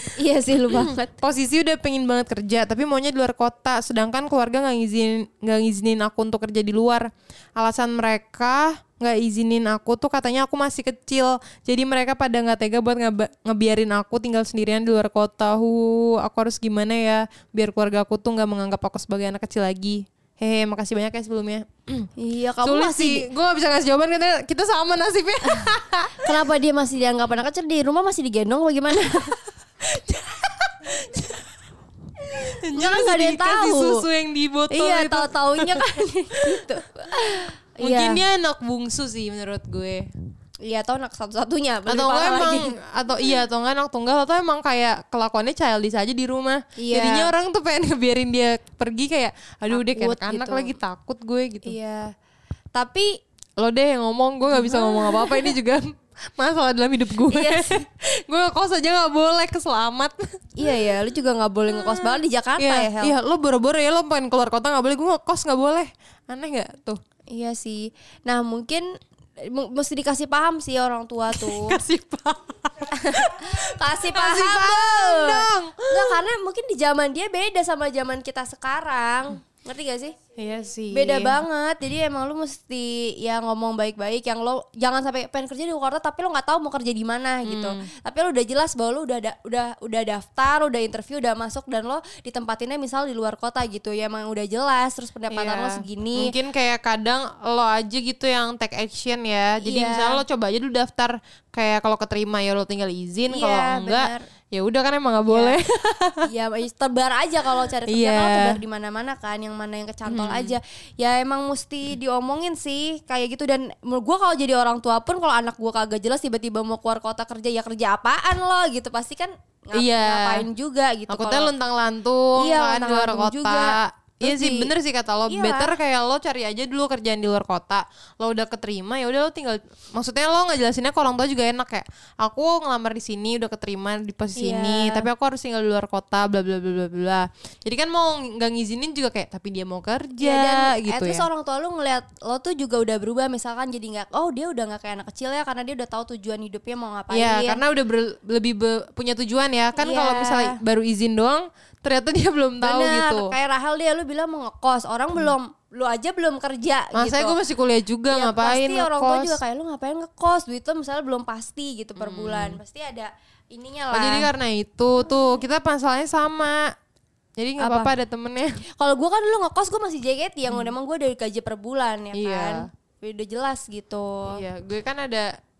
Iya sih lu banget. Posisi udah pengen banget kerja, tapi maunya di luar kota. Sedangkan keluarga nggak ngizinin nggak ngizinin aku untuk kerja di luar. Alasan mereka nggak izinin aku tuh katanya aku masih kecil. Jadi mereka pada nggak tega buat ngeba- ngebiarin aku tinggal sendirian di luar kota. Hu, aku harus gimana ya biar keluarga aku tuh nggak menganggap aku sebagai anak kecil lagi. Hehe, makasih banyak ya sebelumnya. Iya kamu Sulit masih sih, gue gak bisa ngasih jawaban karena kita sama nasibnya. kenapa dia masih dianggap anak kecil di rumah masih digendong bagaimana? Jangan nggak ada yang dikasih tahu. susu yang di botol iya, itu. tahu taunya kan gitu. Mungkin Iya. dia anak bungsu sih menurut gue. Iya, tahu anak satu-satunya lebih atau enggak parah emang lagi. atau iya atau enggak anak tunggal atau emang kayak kelakuannya childish aja di rumah Iya. jadinya orang tuh pengen ngebiarin dia pergi kayak aduh deh Takut kayak anak gitu. lagi takut gue gitu Iya. Tapi lo deh yang ngomong gue nggak bisa ngomong apa apa ini juga masalah dalam hidup gue Iya gue kos aja nggak boleh keselamat Iya ya, lu juga nggak boleh ngekos banget di Jakarta ya, iya Hel. iya lo boro-boro ya lo pengen keluar kota nggak boleh gue ngekos nggak boleh aneh nggak tuh Iya sih. Nah mungkin mu- mesti dikasih paham sih orang tua tuh. kasih paham Kasih paham, kasih paham Bu. dong Nggak, karena mungkin di zaman dia beda sama zaman kita sekarang. Ngerti gak sih? iya sih Beda banget. Jadi emang lu mesti ya ngomong baik-baik yang lo jangan sampai pengen kerja di Jakarta tapi lo nggak tahu mau kerja di mana gitu. Tapi lo udah jelas bahwa lo udah da- udah udah daftar, udah interview, udah masuk dan lo ditempatinnya misal di luar kota gitu. Ya emang udah jelas terus pendapatan Iya. lo segini. Mungkin kayak kadang lo aja gitu yang take action ya. Jadi Iya. misalnya lo coba aja dulu daftar kayak kalau keterima ya lo tinggal izin, Iya, kalau enggak benar. Iya. ya udah kan emang nggak boleh. ya terbar aja kalau cari kerja Iya. Hmm. kan terbar di mana-mana kan yang mana yang kecantol aja ya emang mesti diomongin sih kayak gitu dan menurut gua kalau jadi orang tua pun kalau anak gua kagak jelas tiba-tiba mau keluar kota kerja ya kerja apaan lo gitu pasti kan ngap- Iya. ngapain juga gitu Takutnya kalau- luntang-lantung Iya, kan di luar luntang-lantung kota. juga. Iya Terus sih di- bener sih kata lo Iya. better kayak lo cari aja dulu kerjaan di luar kota lo udah keterima ya udah lo tinggal maksudnya lo nggak jelasinnya ke orang tua juga enak kayak aku ngelamar di sini udah keterima di posisi Iya. ini tapi aku harus tinggal di luar kota bla bla bla bla bla jadi kan mau nggak ngizinin juga kayak tapi dia mau kerja Iya, dan gitu at least ya orang tua lu ngeliat lo tuh juga udah berubah misalkan jadi nggak oh dia udah nggak kayak anak kecil ya karena dia udah tahu tujuan hidupnya mau ngapain Iya, karena udah ber- lebih be- punya tujuan ya kan ya. Iya. kalau misalnya baru izin doang ternyata dia belum tahu Bener, gitu Hmm. kayak Rahel dia lu bilang mau ngekos orang belum lu aja belum kerja Masa gitu gue masih kuliah juga Ya, ngapain pasti orang tua ngekos? Hmm. juga kayak lu ngapain ngekos duit lu misalnya belum pasti gitu per bulan pasti ada ininya Oh, lah jadi karena itu tuh kita masalahnya sama. Jadi nggak Apa? apa-apa ada temennya. kalau gua kan dulu ngekos gua masih JKT yang udah emang gua dari gaji per bulan ya Hmm. Iya. kan udah jelas gitu Iya, gue kan ada